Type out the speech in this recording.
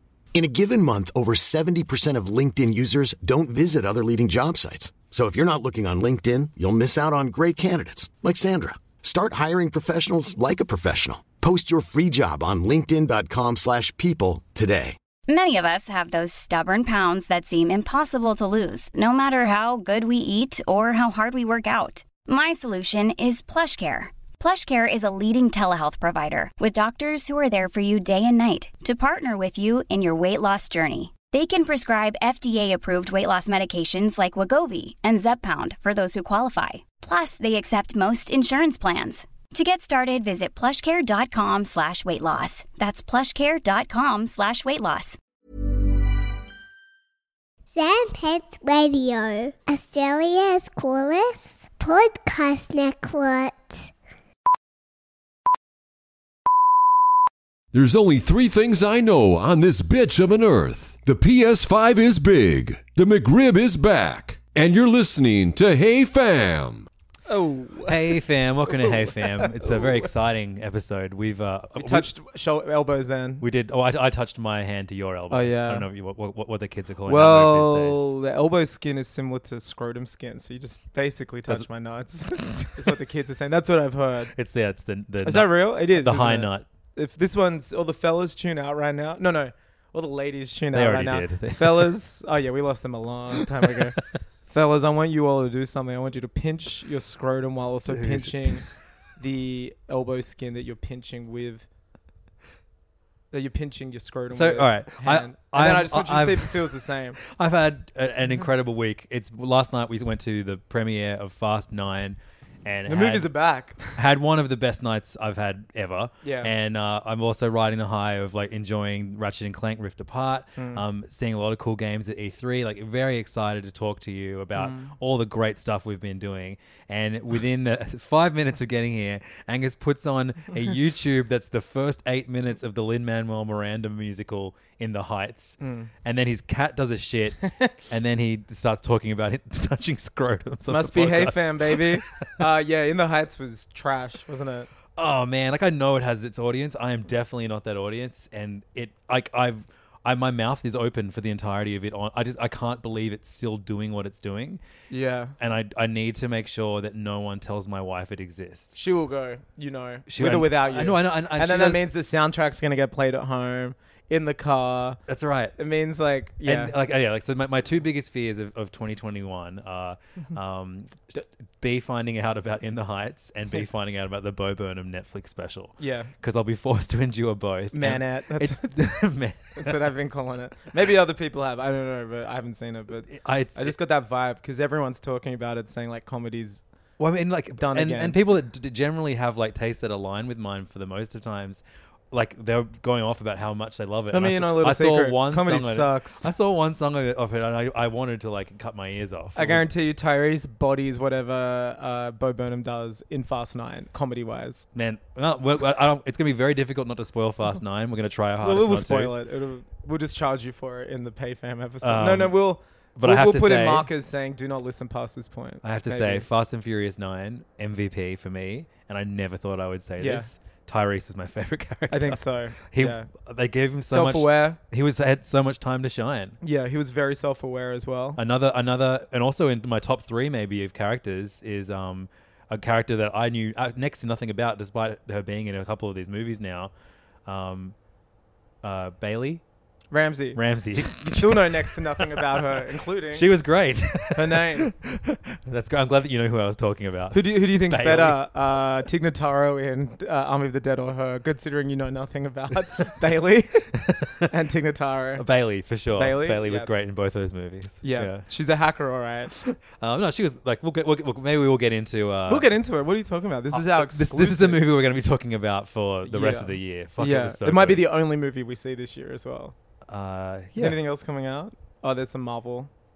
In a given month, over 70% of LinkedIn users don't visit other leading job sites. So if you're not looking on LinkedIn, you'll miss out on great candidates like Sandra. Start hiring professionals like a professional. Post your free job on linkedin.com/people slash people today. Many of us have those stubborn pounds that seem impossible to lose, no matter how good we eat or how hard we work out. My solution is PlushCare. PlushCare is a leading telehealth provider with doctors who are there for you day and night to partner with you in your weight loss journey. They can prescribe FDA-approved weight loss medications like Wagovi and Zepbound for those who qualify. Plus, they accept most insurance plans. To get started, visit plushcare.com slash weight loss. That's plushcare.com slash weight loss. Sam Pets Radio, Australia's coolest podcast network. There's only three things I know on this bitch of an earth. The PS5 is big, the McRib is back, and you're listening to Hey Fam. Oh, Hey fam, welcome to Hey fam. It's a very exciting episode. We've uh, we touched shoulder, elbows then. We, we did. Oh, I, I touched my hand to your elbow. Oh, yeah. I don't know if you- what, what, what the kids are calling that move these days. well, the elbow skin is similar to scrotum skin, so you just basically touch my nuts. That's what the kids are saying. That's what I've heard. It's the it's the, the Is that nut- real? It is The high isn't it? nut. If this one's all the fellas tune out right now. No, no, all the ladies tune They out already right now. did. fellas, oh yeah, we lost them a long time ago. fellas, I want you all to do something. I want you to pinch your scrotum while also pinching the elbow skin that you're pinching with. That you're pinching your scrotum. So, with all right, I- hand. and then I'm- I just want you to I'm- see if it feels the same. I've had a, Mm-hmm. an incredible week. It's last night we went to the premiere of Fast Nine, and The had, movies are back. had one of the best nights I've had ever. Yeah. And uh, I'm also riding the high of like enjoying Ratchet and Clank Rift Apart, Mm. um, seeing a lot of cool games at E3. Like, very excited to talk to you about Mm. all the great stuff we've been doing. And within the five minutes of getting here, Angus puts on a YouTube that's the first eight minutes of the Lin Manuel Miranda musical in the Heights. Mm. And then his cat does a shit. and then he starts talking about it touching scrotums. on Must the be Hey podcast. Fam, baby. uh, yeah, In the Heights was trash, wasn't it? oh man, like I know it has its audience. I am definitely not that audience, and it like I've. I, my mouth is open for the entirety of it on I just I can't believe it's still doing what it's doing Yeah. and I, I need to make sure that no one tells my wife it exists. She will go, you know, She- with I- or without you. I know, I know, and- and then she that does- means the soundtrack's gonna get played at home, in the car. That's right. It means like, yeah, And like yeah, like so my, my two biggest fears of, of 2021 are Mm-hmm. um, B finding out about In the Heights and B finding out about the Bo Burnham Netflix special. Yeah. Because I'll be forced to endure both. And Manette, that's- it's, man, that's what I've been calling it. Maybe other people have. I don't know, but I haven't seen it. But I, it's, I just got that vibe because everyone's talking about it, saying like comedies. Well, I mean, like, Done and, again. and people that d- generally have like tastes that align with mine for the most of times, like they're going off about how much they love it. Let And I me in s- on a little I saw secret. one Comedy song on it- sucks. I saw one song of it, of it and I, I wanted to like cut my ears off. It I was- guarantee you, Tyrese bodies whatever uh, Bo Burnham does in Fast Nine, comedy wise. man, well, well, well, I don't, it's gonna be very difficult not to spoil Fast Nine. We're gonna try our Well, hardest. we'll not spoil to. it. It'll, we'll just charge you for it in the PayFam episode. Um, no, no, we'll. but I we'll, have we'll to put in say- markers saying "Do not listen past this point." I have to say, maybe. Fast and Furious Nine MVP for me, and I never thought I would say Yeah. this. Tyrese was my favorite character. I think so. He, yeah. they gave him so much. self-aware. He was had so much time to shine. Yeah, he was very self-aware as well. another another and also in my top three maybe of characters is um a character that I knew uh, next to nothing about despite her being in a couple of these movies now um uh Bailey Ramsey. Ramsey you still know next to nothing about her, including she was great her name. that's great I'm glad that you know who I was talking about Who do you, who do you think's Bailey. better, uh, Tignataro in uh, Army of the Dead or her? Considering you know nothing about Bailey and Tignataro. Bailey for sure Bailey? was Yeah. great in both those movies Yeah, she's a hacker, all right. um, no she was like we'll get we'll, we'll, maybe we'll get into uh We'll get into it. What are you talking about? This is our this, this is a exclusive. movie we're going to be talking about for the rest Yeah. of the year. Fuck, yeah, it was so might be good. the only movie we see this year as well. uh, Is yeah. anything else coming out? Oh, there's some Marvel.